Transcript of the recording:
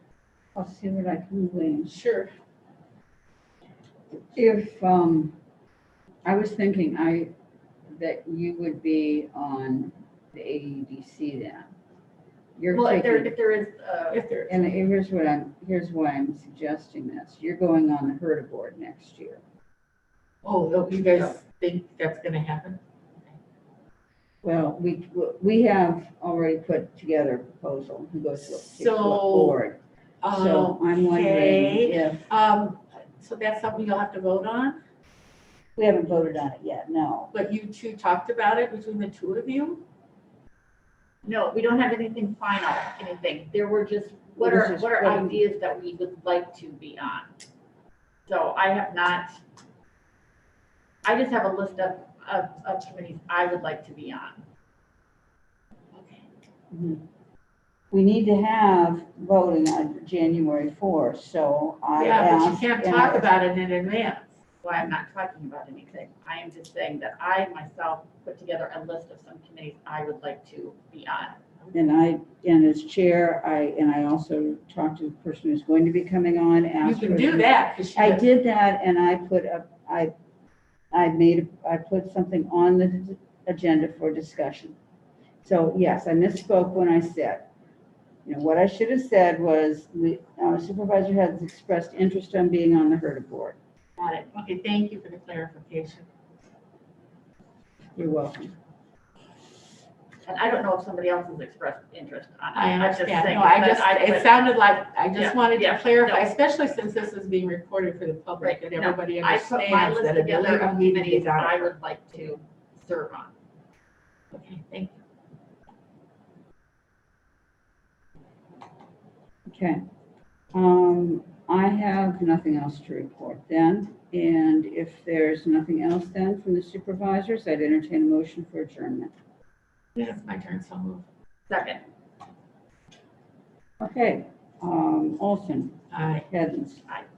I'll see what I can arrange. Sure. If, um, I was thinking I, that you would be on the AEDC then. You're Well, if there, taking, if there is, uh, If there, and here's what I'm, here's why I'm suggesting this. You're going on the Herta Board next year. oh, you guys think that's gonna happen? Well, we, we have already put together a proposal who goes to a particular So, board. So I'm wondering Okay, if, um, so that's something you'll have to vote on, we haven't voted on it yet, no. but you two talked about it between the two of you? no, we don't have anything final, anything. There were just, what This are, is what are what- ideas that we would like to be on? So I have not, I just have a list of, of, of committees I would like to be on. Okay. We need to have voting on January fourth, so I Yeah, but you asked can't and talk I- about it in advance. Why I'm not talking about anything. I am just saying that I myself put together a list of some committees I would like to be on. And I, and as chair, I, and I also talked to the person who's going to be coming on, You asked. can her- do that, 'cause I you- did that and I put up, I, I made, I put something on the agenda for discussion. So yes, I misspoke when I said, you know, what I should have said was, we, our supervisor has expressed interest in being on the HERDA board. got it. Okay, thank you for the clarification. You're welcome. And I don't know if somebody else has expressed interest on it. I I'm just understand. saying, No, I but just, I- but it sounded like, I Yeah, just wanted to yeah, clarify, no. especially since this is being recorded for the public, Right, that no, everybody I put my understands list that a together deliberative of meeting committees is on. I would like to serve on. Okay, thank you. Okay. Um, I have nothing else to report then. And if there's nothing else then from the supervisors, I'd entertain a motion for adjournment. It's my turn, so move. Second, Okay, um, Olson, Aye. Heathens. Aye.